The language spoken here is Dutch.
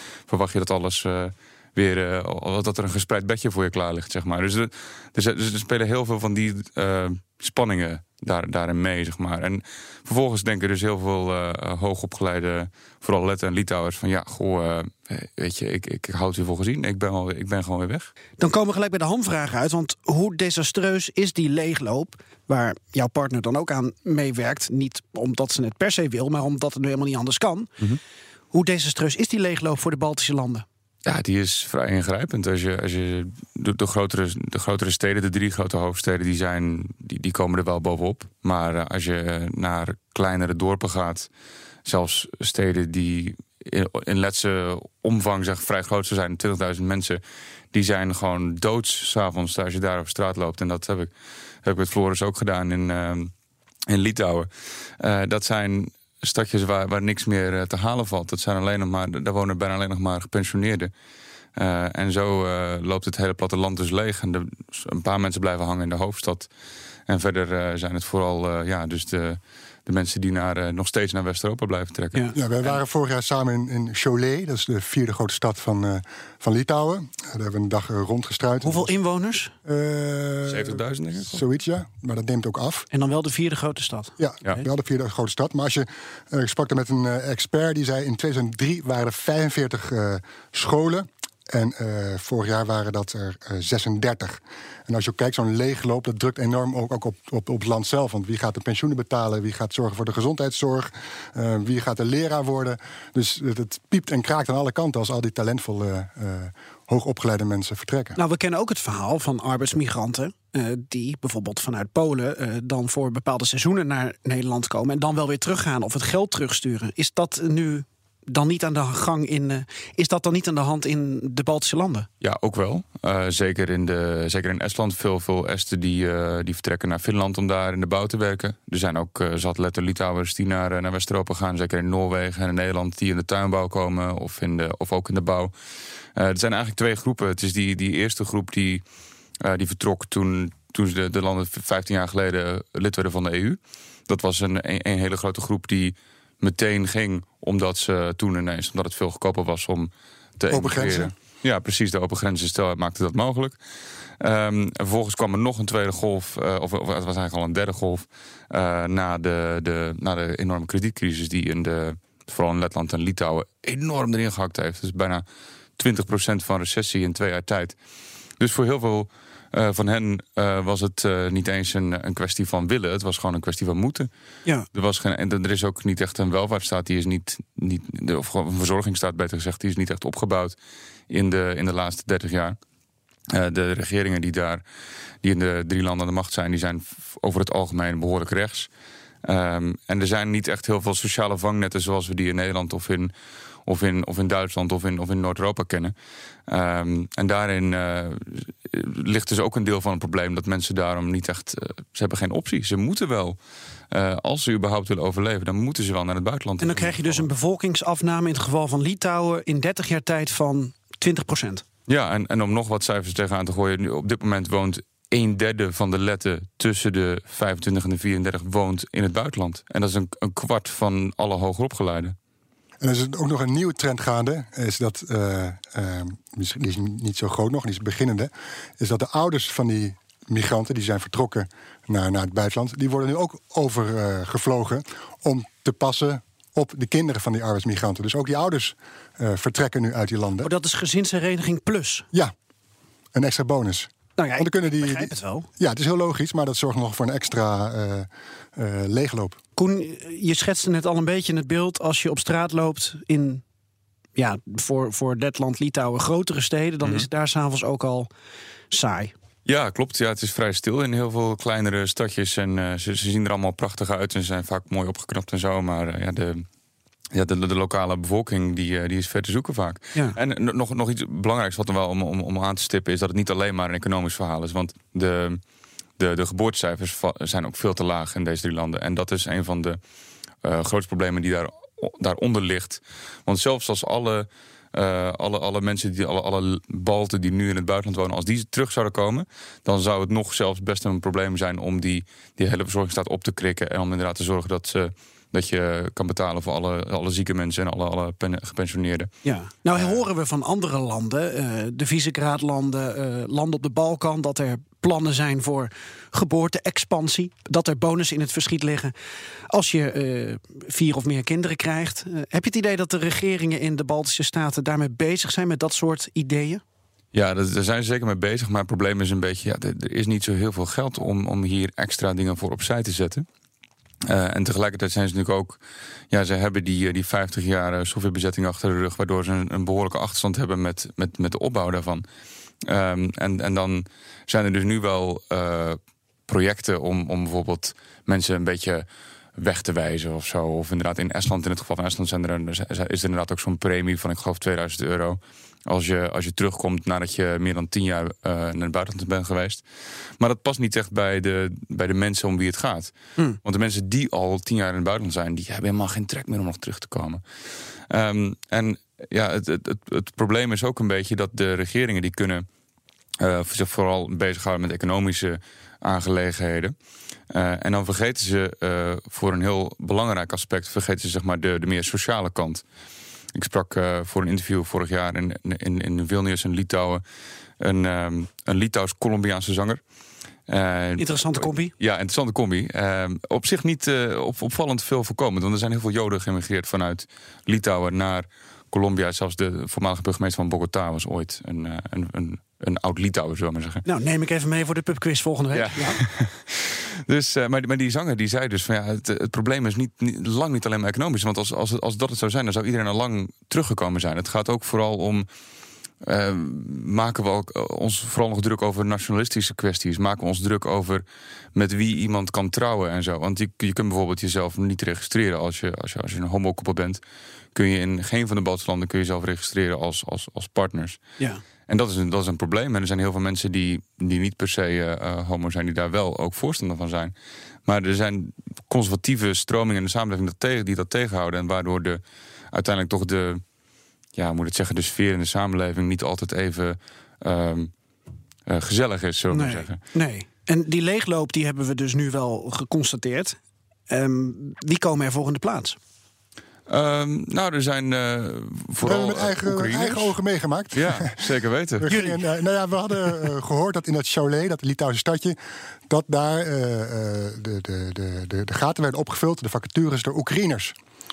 verwacht je dat alles weer uh, dat er een gespreid bedje voor je klaar ligt, zeg maar. Dus er, er, spelen heel veel van die uh, spanningen daar, daarin mee, zeg maar. En vervolgens denken dus heel veel uh, hoogopgeleide, vooral Letten en Litouwers, van ja, goh, weet je, ik, ik, ik houd u voor gezien, ik ben, al, ik ben gewoon weer weg. Dan komen we gelijk bij de hamvragen uit, want hoe desastreus is die leegloop, waar jouw partner dan ook aan meewerkt, niet omdat ze het per se wil, maar omdat het nu helemaal niet anders kan. Mhm. Hoe desastreus is die leegloop voor de Baltische landen? Ja, die is vrij ingrijpend. Als je, als je de, de, grotere, de grotere steden, de drie grote hoofdsteden, die, zijn, die, die komen er wel bovenop. Maar eh, als je naar kleinere dorpen gaat, zelfs steden die in, letse omvang zeg, vrij groot zijn, 20.000 mensen, die zijn gewoon doods s'avonds als je daar op straat loopt. En dat heb ik, heb ik met Floris ook gedaan in, uh, in Litouwen. Dat zijn stadjes waar, waar niks meer eh, te halen valt. Dat zijn alleen nog maar, daar wonen bijna alleen nog maar gepensioneerden. Uh, en zo uh, loopt het hele platteland dus leeg. En een paar mensen blijven hangen in de hoofdstad. En verder zijn het vooral ja, dus de, de mensen die naar, uh, nog steeds naar West-Europa blijven trekken. Ja. ja wij waren vorig jaar samen in, in Cholet, dat is de vierde grote stad van, uh, van Litouwen. Daar hebben we een dag rondgestruid. Hoeveel inwoners? 70.000 denk ik. Zoiets, ja. Maar dat neemt ook af. En dan wel de vierde grote stad? Ja, ja. wel de vierde grote stad. Maar als je, ik sprak er met een expert die zei... in 2003 waren er 45 scholen en uh, vorig jaar waren dat er uh, eh, 36. En als je kijkt, zo'n leegloop, dat drukt enorm ook, ook op, op, het land zelf. Want wie gaat de pensioenen betalen? Wie gaat zorgen voor de gezondheidszorg? Uh, wie gaat de leraar worden? Dus het, het, piept en kraakt aan alle kanten als al die talentvolle, hoogopgeleide mensen vertrekken. Nou, we kennen ook het verhaal van arbeidsmigranten. die bijvoorbeeld vanuit Polen dan voor bepaalde seizoenen naar Nederland komen. en dan wel weer teruggaan of het geld terugsturen. Is dat nu dan niet aan de gang in. Uh, is dat dan niet aan de hand in de Baltische landen? Ja, ook wel. Uh, zeker, in de, zeker in Estland. Veel, veel Esten die, uh, die vertrekken naar Finland om daar in de bouw te werken. Er zijn ook zat letter Litouwers die naar, naar West-Europa gaan. Zeker in Noorwegen en in Nederland die in de tuinbouw komen of, in de, of ook in de bouw. er zijn eigenlijk twee groepen. Het is die, die eerste groep die, die vertrok toen, toen de, de landen 15 jaar geleden lid werden van de EU. Dat was een, een, een hele grote groep die meteen ging. Omdat ze toen ineens, omdat het veel goedkoper was om te Open grenzen? Ja, precies. De open grenzen maakte dat mogelijk. Um, en vervolgens kwam er nog een tweede golf, uh, of, of, het was eigenlijk al een derde golf, uh, na, de, de, na de enorme kredietcrisis die in de, vooral in Letland en Litouwen enorm erin gehakt heeft. Dus bijna 20% van recessie in twee jaar tijd. Dus voor heel veel uh, van hen uh, was het uh, niet eens een, een, kwestie van willen. Het was gewoon een kwestie van moeten. Ja. Er, was geen, en er is ook niet echt een welvaartsstaat. Die is niet, niet, of een verzorgingsstaat beter gezegd. Die is niet echt opgebouwd in de, in de laatste 30 jaar. de regeringen die daar, die in de drie landen aan de macht zijn, die zijn over het algemeen behoorlijk rechts. Um, en er zijn niet echt heel veel sociale vangnetten zoals we die in Nederland of in, of in, of in Duitsland of in, of in Noord-Europa kennen. Um, en daarin uh, ligt dus ook een deel van het probleem dat mensen daarom niet echt. Uh, ze hebben geen optie. Ze moeten wel. Uh, als ze überhaupt willen overleven, dan moeten ze wel naar het buitenland. En dan krijg je dus een bevolkingsafname in het geval van Litouwen in 30 jaar tijd van 20 procent. Ja, en, en om nog wat cijfers tegenaan te gooien. Op dit moment woont een derde van de letten tussen de 25 en de 34 woont in het buitenland. En dat is een, een kwart van alle hogeropgeleiden. En er is ook nog een nieuwe trend gaande. Is dat, uh, uh, die is niet zo groot nog, die is beginnende. Is dat de ouders van die migranten die zijn vertrokken naar, naar het buitenland, die worden nu ook overgevlogen uh, om te passen op de kinderen van die arbeidsmigranten. Dus ook die ouders vertrekken nu uit die landen. Oh, dat is gezinshereniging plus? Ja, een extra bonus. Nou ja, ik kunnen die, begrijp het wel. Ja, het is heel logisch, maar dat zorgt nog voor een extra uh, uh, leegloop. Koen, je schetste net al een beetje het beeld als je op straat loopt in ja, voor, voor Letland, Litouwen, grotere steden, dan mm is het daar s'avonds ook al saai. Ja, klopt. Ja, het is vrij stil in heel veel kleinere stadjes. En uh, ze, ze, zien er allemaal prachtig uit en zijn vaak mooi opgeknapt en zo. Maar uh, ja, de, ja, de, de, lokale bevolking die, uh, die is ver te zoeken vaak. Ja. En nog, nog iets belangrijks wat er wel om, om, om aan te stippen... is dat het niet alleen maar een economisch verhaal is. Want de, de, de geboortecijfers zijn ook veel te laag in deze drie landen. En dat is een van de uh, grootste problemen die daar, daaronder ligt. Want zelfs als alle, uh, alle, alle mensen, die, alle, alle Balten die nu in het buitenland wonen... als die terug zouden komen... dan zou het nog zelfs best een probleem zijn om die, die hele verzorgingsstaat op te krikken... en om inderdaad te zorgen dat ze dat je kan betalen voor alle, alle zieke mensen en alle, alle pen- gepensioneerden. Ja. Nou horen we van andere landen, eh, de Visegrad-landen, eh, landen op de Balkan, dat er plannen zijn voor geboorte-expansie. Dat er bonussen in het verschiet liggen als je eh, vier of meer kinderen krijgt. Eh, heb je het idee dat de regeringen in de Baltische Staten daarmee bezig zijn met dat soort ideeën? Ja, daar zijn ze zeker mee bezig. Maar het probleem is een beetje, ja, er, er is niet zo heel veel geld om, om hier extra dingen voor opzij te zetten. Eh, en tegelijkertijd zijn ze natuurlijk ook, ja, ze hebben die, eh, die 50 jaar eh, Sovjetbezetting achter de rug, waardoor ze een, behoorlijke achterstand hebben met, met, met de opbouw daarvan. Ehm, en, en dan zijn er dus nu wel projecten om, om bijvoorbeeld mensen een beetje weg te wijzen of zo. Of inderdaad in Estland, in het geval van Estland, zijn er een, is er inderdaad ook zo'n premie van, ik geloof, 2000 euro. Als je, als je terugkomt nadat je meer dan tien jaar eh, naar het buitenland bent geweest. Maar dat past niet echt bij de, bij de mensen om wie het gaat. Hmm. Want de mensen die al tien jaar in het buitenland zijn, die hebben helemaal geen trek meer om nog terug te komen. Ehm, en ja, het, het, het, het probleem is ook een beetje dat de regeringen die kunnen eh, zich vooral bezighouden met economische aangelegenheden. Eh, en dan vergeten ze voor een heel belangrijk aspect, vergeten ze zeg maar de, de meer sociale kant. Ik sprak eh, voor een interview vorig jaar in, in, in Vilnius in Litouwen een, ehm, een Litouws-Colombiaanse zanger. Eh, Interessante combi. ja, interessante combi. Ehm, op zich niet eh, op, opvallend veel voorkomend. Want er zijn heel veel Joden geëmigreerd vanuit Litouwen naar Colombia. Zelfs de voormalige burgemeester van Bogota was ooit een, eh, een, een, een oud Litouwer, zullen we maar zeggen. Nou, neem ik even mee voor de pubquiz volgende week. Ja. Dus, eh, maar, maar die zanger die zei dus van ja, het, het probleem is niet, niet- lang niet alleen maar economisch. Want als, als, als dat het zou zijn, dan zou iedereen al lang teruggekomen zijn. Het gaat ook vooral om. Eh, maken we ook, eh, ons vooral nog druk over nationalistische kwesties? Maken we ons druk over met wie iemand kan trouwen en zo? Want je, je kunt bijvoorbeeld jezelf niet registreren als je, als je, als je een homokoppel bent. Kun je in geen van de Baltische kun je jezelf registreren als, als, als partners. Ja. En dat is, een, dat is een probleem. En er zijn heel veel mensen die, die niet per se eh, eh, homo zijn, die daar wel ook voorstander van zijn. Maar er zijn conservatieve stromingen in de samenleving dat tegen, die dat tegenhouden. En waardoor de, uiteindelijk toch de, ja, hoe moet ik het zeggen, de sfeer in de samenleving niet altijd even ehm, eh, gezellig is, zullen we maar Nee, zeggen. nee. En die leegloop die hebben we dus nu wel geconstateerd. Ehm, wie komen er volgende plaats? Ehm, nou, er zijn eh, We vooral hebben met eh, eigen, ogen meegemaakt. Ja, zeker weten. We, gingen, eh, nou ja, we hadden eh, gehoord dat in dat Cholet, dat Litouwse stadje, dat daar eh, eh, de, de, de, de, de gaten werden opgevuld, de vacatures door Oekraïners.